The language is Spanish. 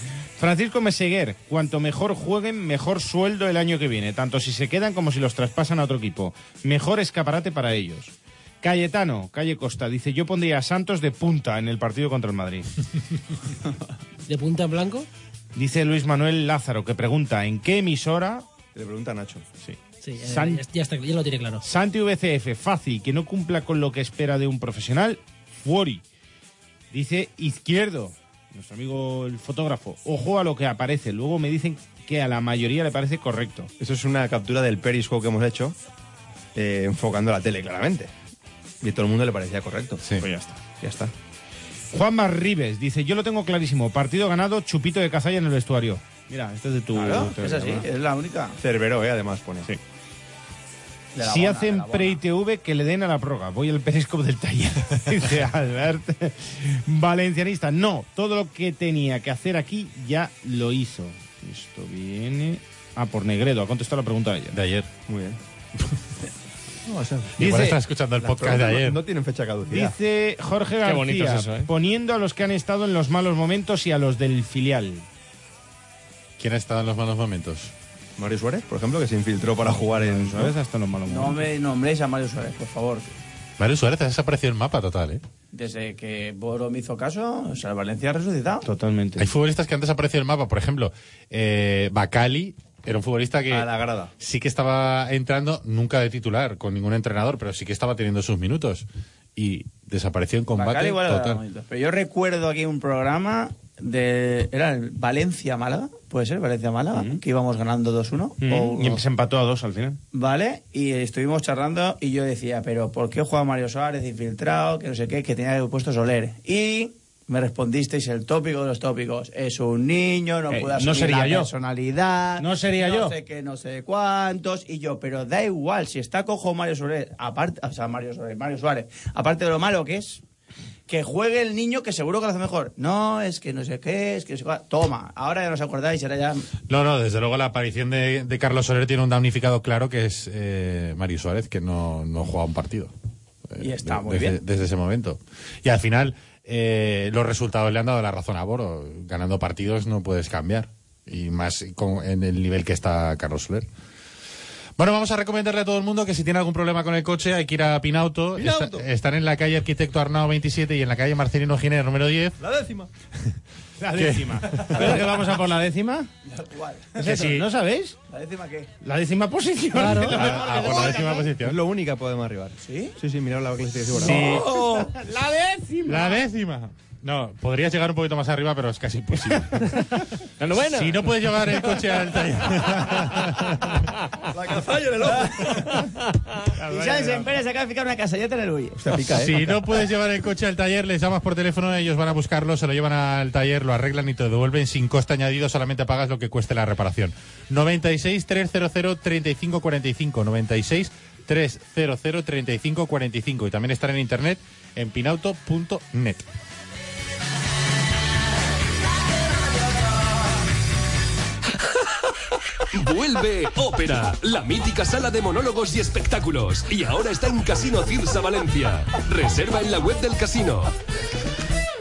Francisco Meseguer, cuanto mejor jueguen, mejor sueldo el año que viene, tanto si se quedan como si los traspasan a otro equipo. Mejor escaparate para ellos. Cayetano, Calle Costa, dice, yo pondría a Santos de punta en el partido contra el Madrid. De punta en blanco. Dice Luis Manuel Lázaro, que pregunta, ¿en qué emisora? Le pregunta a Nacho. Sí. Sí, eh, San- ya, ya está, ya lo tiene claro. Santi VCF, fácil, que no cumpla con lo que espera de un profesional, fuori. Dice Izquierdo, nuestro amigo el fotógrafo, ojo a lo que aparece, luego me dicen que a la mayoría le parece correcto. Eso es una captura del Periscope que hemos hecho, eh, enfocando la tele, claramente. Y todo el mundo le parecía correcto. Sí. Pues ya está, ya está. Juanma Rives dice, yo lo tengo clarísimo, partido ganado, chupito de cazalla en el vestuario. Mira, este es de tu... Claro, teoría, es así, ¿verdad? es la única. Cervero, eh, además pone. Sí. De la Si buena, de hacen la buena. pre-ITV, que le den a la proga. Voy al periscope del taller. Dice Albert. Valencianista. No, todo lo que tenía que hacer aquí ya lo hizo. Esto viene... Ah, por Negredo. Ha contestado la pregunta de ayer. De ayer. Muy bien. Igual Dice- estás escuchando el Las podcast de preguntas no- ayer. No, tienen fecha caducidad. Dice Jorge Qué bonito García, es eso, ¿eh? poniendo a los que han estado en los malos momentos y a los del filial. ¿Quién ha estado en los malos momentos? Mario Suárez, por ejemplo, que se infiltró para jugar en. ¿Sabes? Hasta en los malos No momentos. me nombréis a Mario Suárez, por favor. Mario Suárez ha desaparecido el mapa total, ¿eh? Desde que Boro me hizo caso, o sea, el Valencia ha resucitado. Totalmente. Hay futbolistas que han desaparecido del mapa. Por ejemplo, eh, Bacali era un futbolista que A la grada. sí que estaba entrando, nunca de titular, con ningún entrenador, pero sí que estaba teniendo sus minutos. Y desapareció en combate Bacala igual era total. bonito. Pero yo recuerdo aquí un programa de. ¿Era el Valencia-Málaga? ¿Puede ser Valencia-Málaga? Que íbamos ganando 2-1. Mm, oh, o- Y se empató a dos al final. ¿Vale? Y estuvimos charlando y yo decía, pero ¿por qué juega Mario Suárez infiltrado? Que no sé qué, que tenía que haber puesto Soler. Y me respondisteis el tópico de los tópicos. Es un niño, no Eh, puede no asumir sería la yo. personalidad. No sería yo. No sé qué, no sé cuántos. Y yo, pero da igual, si está cojo Mario Suárez, aparte, o sea, Mario Suárez, Mario Suárez, aparte de lo malo que es, que juegue el niño que seguro que lo hace mejor. No, es que no sé qué, es que no sé cuá- Toma, ahora ya nos acordáis, ahora ya... No, no, desde luego la aparición de, de Carlos Soler tiene un damnificado claro que es eh, Mario Suárez, que no, no juega un partido. Eh, Y está muy desde, bien. Desde ese momento. Y al final, eh, los resultados le han dado la razón a Boro. Ganando partidos no puedes cambiar. Y más con- en el nivel que está Carlos Soler. Bueno, vamos a recomendarle a todo el mundo que si tiene algún problema con el coche hay que ir a Pinauto. Está- Pinauto. están en la calle Arquitecto Arnao 27 y en la calle Marcelino Giner número 10. La décima. La décima. ¿Pero que vamos a por la décima? ¿Cuál? ¿Es eso? ¿No sabéis? ¿La décima qué? La décima posición. A- a- a por Ah, la décima Es posición. lo única que podemos arribar. ¿Sí? Sí, sí, mirad la clasificación. por Sí. abajo. La décima. La décima. No, podrías llegar un poquito más arriba, pero es casi imposible. La novena. Si no puedes llevar el coche al taller. La cazalla en el ojo. Y Sáenz en Pérez acaba de fijar una casalleta en el huye. Hostia, pica, ¿eh? Si no puedes llevar el coche al taller, les llamas por teléfono, ellos van a buscarlo, se lo llevan al taller, lo arreglan y te lo devuelven sin coste añadido, solamente pagas lo que cueste la reparación. 96 300 3545 96 300 3545 y también estar en internet en pinauto.net. Vuelve Ópera, la mítica sala de monólogos y espectáculos. Y ahora está en Casino Cirsa Valencia. Reserva en la web del casino.